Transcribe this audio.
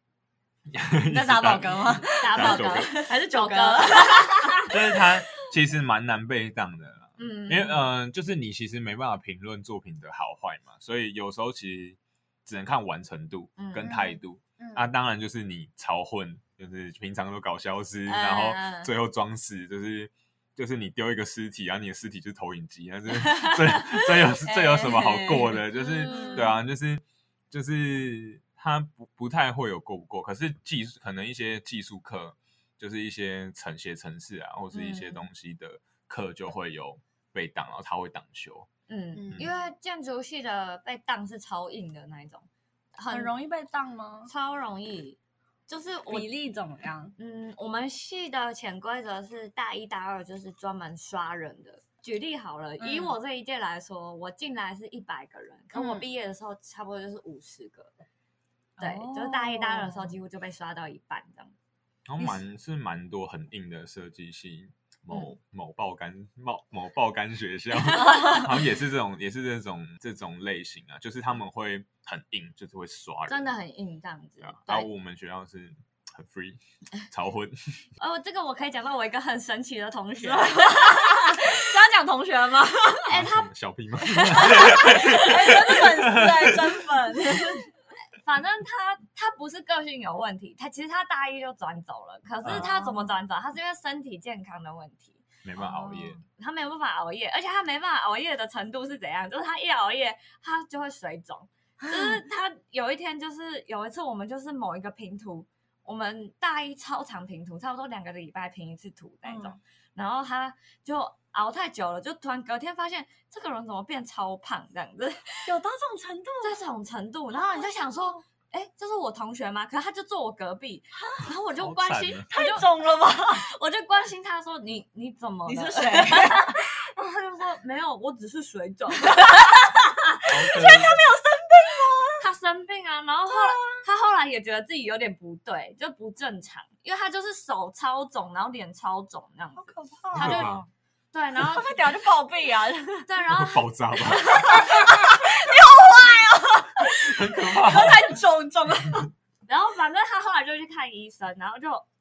你 你在打宝哥吗？打报九告哥还是九九哥哥？就是它其实蛮难被当的啦，嗯，因为嗯、呃就是你其实没办法评论作品的好坏嘛，所以有时候其实只能看完成度嗯跟态度。嗯啊，当然就是你超混，就是平常都搞消失，嗯然嗯后嗯最后装死，就是就是你丢一个尸体，然后你的尸体就是投影 机，那这这这有这有什么好过的？就是嗯对啊，就是就是他不不太会有过不过，可是技术可能一些技术课，就是一些程写程式啊，或是一些嗯东西的课就会有被挡，然后他会挡修。嗯，嗯因为建筑系的被当是超硬的那一种，很很容易被当吗？超容易，就是我比例怎么 样？嗯，我们系的潜规则是大一、大二就是专门刷人的。举例好了，以嗯我这一届来说，我进来是一百个人，可我嗯毕业的时候差不多就是五十个。对，就是大一、大二的哦时候，几乎就被刷到一半这样。然后蛮是蛮多很硬的设计系，嗯某某爆肝某某爆肝 学校，好像也是这种也是这种这种类型啊，就是他们会很硬，就是会刷人，真的很硬这样子对啊。。对然后我们学校是很 free，超 混。哦，这个我可以讲到我一个很神奇的同 学， 是要讲同学吗？哎，他小屁吗？哎真粉丝哎，真粉。反正他他不是个性有问题，他其实他大一就转走了，可是他怎么啊转走？他是因为身体健康的问题。 没办法熬夜，哦他没有办法熬夜，而且他没办法熬夜的程度是怎样？就是他一熬夜，他就会水肿。 就是他有一天，就是有一次，我们就是某一个拼图，我们大一超长拼图，差不多两个礼拜拼一次图那种。嗯然后他就熬太久了，就突然隔天发现这个人怎么变超胖这样子，有到这种程 度？这种程度。然后你就想说，哦哎，这是我同学吗？可是他就坐我隔壁，然后我就好关惨心啊，我就重了吧？我就关心他说你你怎么了？你是谁然后他就说没有，我只是水肿。居然他没有他生病啊，然后后来、他后来也觉得自己有点不对，就不正常，因为他就是手超肿，然后脸超肿那样子。 可怕他就对，然后他屌就暴毙啊！对，然后爆炸吧？你好坏 哦，很可怕。太重重了。 然后反正他后来就去看医生，然后就